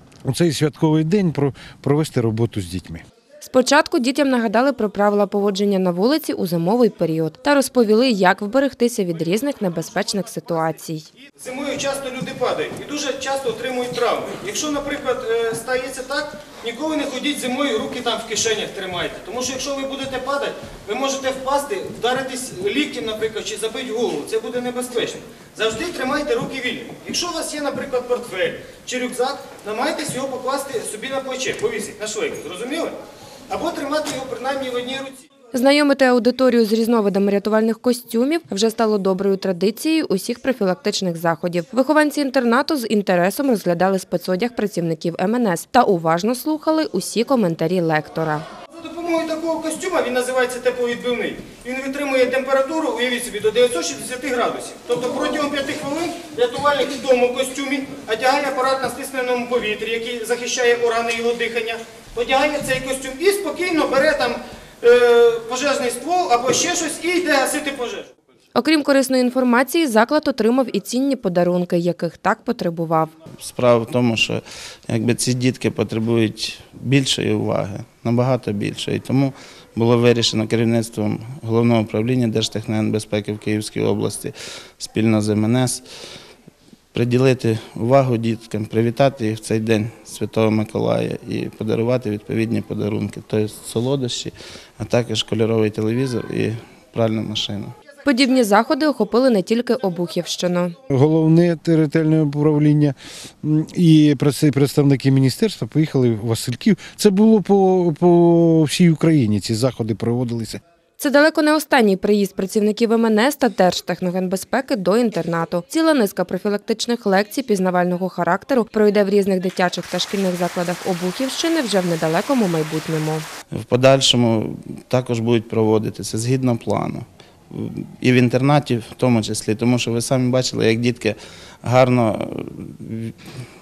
у цей святковий день про, провести роботу з дітьми. Спочатку дітям нагадали про правила поводження на вулиці у зимовий період та розповіли, як вберегтися від різних небезпечних ситуацій. Зимою часто люди падають і дуже часто отримують травми. Якщо, наприклад, е, стається так, ніколи не ходіть зимою, руки там в кишенях тримайте. Тому що якщо ви будете падати, ви можете впасти, вдаритись ліктем, наприклад, чи забити голову. Це буде небезпечно. Завжди тримайте руки вільні. Якщо у вас є, наприклад, портфель чи рюкзак, намагайтесь його покласти собі на плече, повісити на шлейку. Зрозуміли? Або тримати його принаймні в одній руці. Знайомити аудиторію з різновидами рятувальних костюмів вже стало доброю традицією усіх профілактичних заходів. Вихованці інтернату з інтересом розглядали спецодяг працівників МНС та уважно слухали усі коментарі лектора. Допомогою такого костюма, він називається тепловідбивний, він витримує температуру, уявіть собі, до 960 градусів. Тобто протягом 5 хвилин рятувальник в тому костюмі одягає апарат на стисненому повітрі, який захищає органи його дихання, одягає цей костюм і спокійно бере там е, пожежний ствол або ще щось і йде гасити пожежу. Окрім корисної інформації, заклад отримав і цінні подарунки, яких так потребував. Справа в тому, що якби ці дітки потребують більшої уваги, набагато більше. І тому було вирішено керівництвом головного управління Держтехногенбезпеки в Київській області спільно з МНС приділити увагу діткам, привітати їх в цей день Святого Миколая і подарувати відповідні подарунки, тобто солодощі, а також кольоровий телевізор і пральну машину. Подібні заходи охопили не тільки Обухівщину. Головне територіальне управління і пред- представники міністерства поїхали в Васильків. Це було по, по всій Україні. Ці заходи проводилися. Це далеко не останній приїзд працівників МНС та Держтехногенбезпеки до інтернату. Ціла низка профілактичних лекцій пізнавального характеру пройде в різних дитячих та шкільних закладах Обухівщини вже в недалекому майбутньому. В подальшому також будуть проводитися згідно плану. І в інтернаті в тому числі, тому що ви самі бачили, як дітки гарно е,